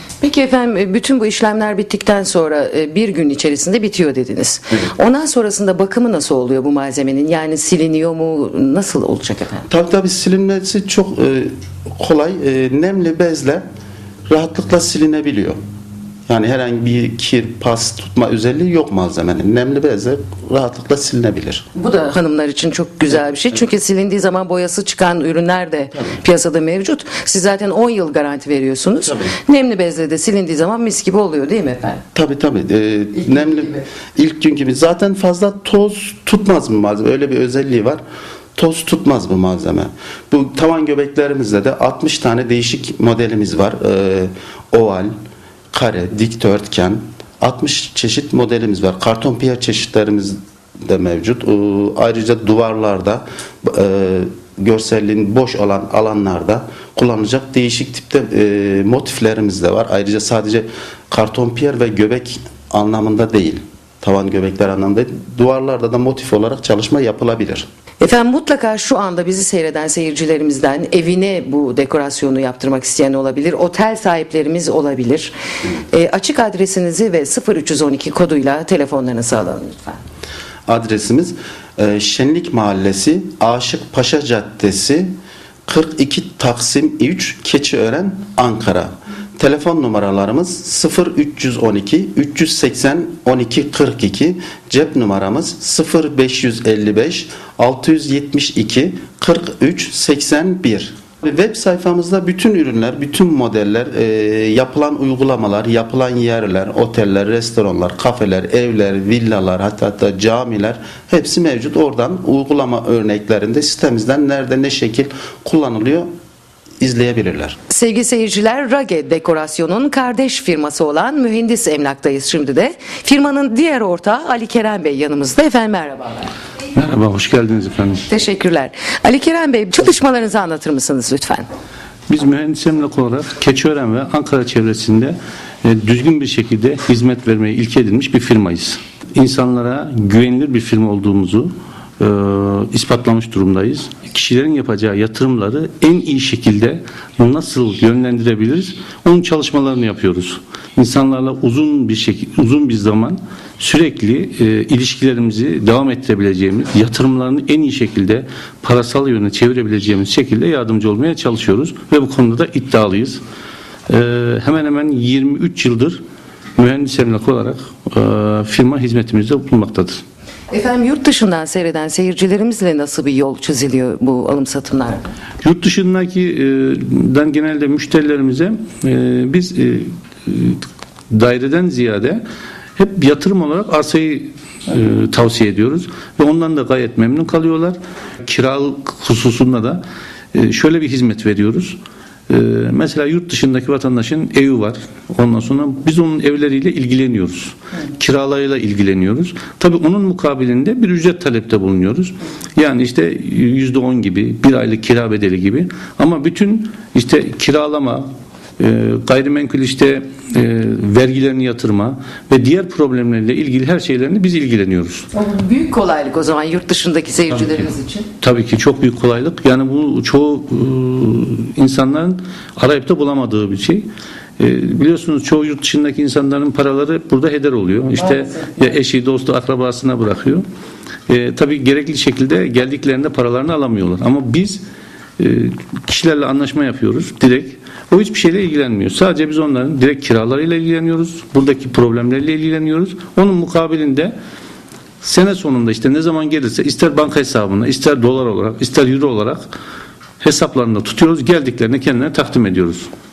Peki efendim e, bütün bu işlemler bittikten sonra e, bir gün içerisinde bitiyor dediniz. Ondan sonrasında bakımı nasıl oluyor bu malzemenin? Yani siliniyor mu? Nasıl olacak efendim? Tabii tabii silinmesi çok e, kolay. Nemli bezle rahatlıkla silinebiliyor. Yani herhangi bir kir, pas tutma özelliği yok malzemenin. Nemli bezle rahatlıkla silinebilir. Bu da hanımlar için çok güzel bir şey. Çünkü silindiği zaman boyası çıkan ürünler de piyasada mevcut. Siz zaten 10 yıl garanti veriyorsunuz. Tabii. Nemli bezle de silindiği zaman mis gibi oluyor değil mi efendim? Tabii tabii. Ee, gün nemli gibi. ilk gün gibi. Zaten fazla toz tutmaz bu malzeme. Öyle bir özelliği var. Toz tutmaz bu malzeme. Bu tavan göbeklerimizde de 60 tane değişik modelimiz var. Ee, oval, kare, dikdörtgen 60 çeşit modelimiz var. Karton piyer çeşitlerimiz de mevcut. Ee, ayrıca duvarlarda e, görselliğin boş olan alanlarda kullanılacak değişik tipte e, motiflerimiz de var. Ayrıca sadece karton piyer ve göbek anlamında değil. Tavan göbekler anlamında değil. Duvarlarda da motif olarak çalışma yapılabilir. Efendim mutlaka şu anda bizi seyreden seyircilerimizden evine bu dekorasyonu yaptırmak isteyen olabilir. Otel sahiplerimiz olabilir. E, açık adresinizi ve 0312 koduyla telefonlarınızı alalım lütfen. Adresimiz e, Şenlik Mahallesi, Aşık Paşa Caddesi, 42 Taksim 3, Keçiören, Ankara. Telefon numaralarımız 0312 380 12 42, cep numaramız 0555 672 43 81. Web sayfamızda bütün ürünler, bütün modeller, e, yapılan uygulamalar, yapılan yerler, oteller, restoranlar, kafeler, evler, villalar, hatta, hatta camiler hepsi mevcut. Oradan uygulama örneklerinde sitemizden nerede ne şekil kullanılıyor izleyebilirler. Sevgili seyirciler, Rage Dekorasyon'un kardeş firması olan Mühendis Emlak'tayız şimdi de. Firmanın diğer ortağı Ali Kerem Bey yanımızda. Efendim merhabalar. Merhaba, hoş geldiniz efendim. Teşekkürler. Ali Kerem Bey çalışmalarınızı anlatır mısınız lütfen? Biz mühendis emlak olarak Keçiören ve Ankara çevresinde e, düzgün bir şekilde hizmet vermeye ilke edilmiş bir firmayız. İnsanlara güvenilir bir firma olduğumuzu e, ispatlamış durumdayız. Kişilerin yapacağı yatırımları en iyi şekilde nasıl yönlendirebiliriz? Onun çalışmalarını yapıyoruz. İnsanlarla uzun bir şekilde uzun bir zaman sürekli e, ilişkilerimizi devam ettirebileceğimiz, yatırımlarını en iyi şekilde parasal yöne çevirebileceğimiz şekilde yardımcı olmaya çalışıyoruz ve bu konuda da iddialıyız. E, hemen hemen 23 yıldır mühendis emlak olarak e, firma hizmetimizde bulunmaktadır. Efendim yurt dışından seyreden seyircilerimizle nasıl bir yol çiziliyor bu alım satımlar? Yurt dışındaki e, den genelde müşterilerimize e, biz e, e, daireden ziyade hep yatırım olarak arsayı e, tavsiye ediyoruz ve ondan da gayet memnun kalıyorlar. Kiralık hususunda da e, şöyle bir hizmet veriyoruz. E, mesela yurt dışındaki vatandaşın evi var. Ondan sonra biz onun evleriyle ilgileniyoruz. Kiralarıyla ilgileniyoruz. Tabii onun mukabilinde bir ücret talepte bulunuyoruz. Yani işte yüzde on gibi, bir aylık kira bedeli gibi. Ama bütün işte kiralama, gayrimenkul işte e, vergilerini yatırma ve diğer problemlerle ilgili her şeylerini biz ilgileniyoruz. Büyük kolaylık o zaman yurt dışındaki seyircilerimiz için. Tabii ki çok büyük kolaylık. Yani bu çoğu e, insanların arayıp da bulamadığı bir şey. E, biliyorsunuz çoğu yurt dışındaki insanların paraları burada heder oluyor. İşte ya eşi, dostu, akrabasına bırakıyor. E, tabii gerekli şekilde geldiklerinde paralarını alamıyorlar. Ama biz e, kişilerle anlaşma yapıyoruz direkt. O hiçbir şeyle ilgilenmiyor. Sadece biz onların direkt kiralarıyla ilgileniyoruz. Buradaki problemlerle ilgileniyoruz. Onun mukabilinde Sene sonunda işte ne zaman gelirse ister banka hesabına, ister dolar olarak, ister euro olarak hesaplarında tutuyoruz. Geldiklerinde kendilerine takdim ediyoruz.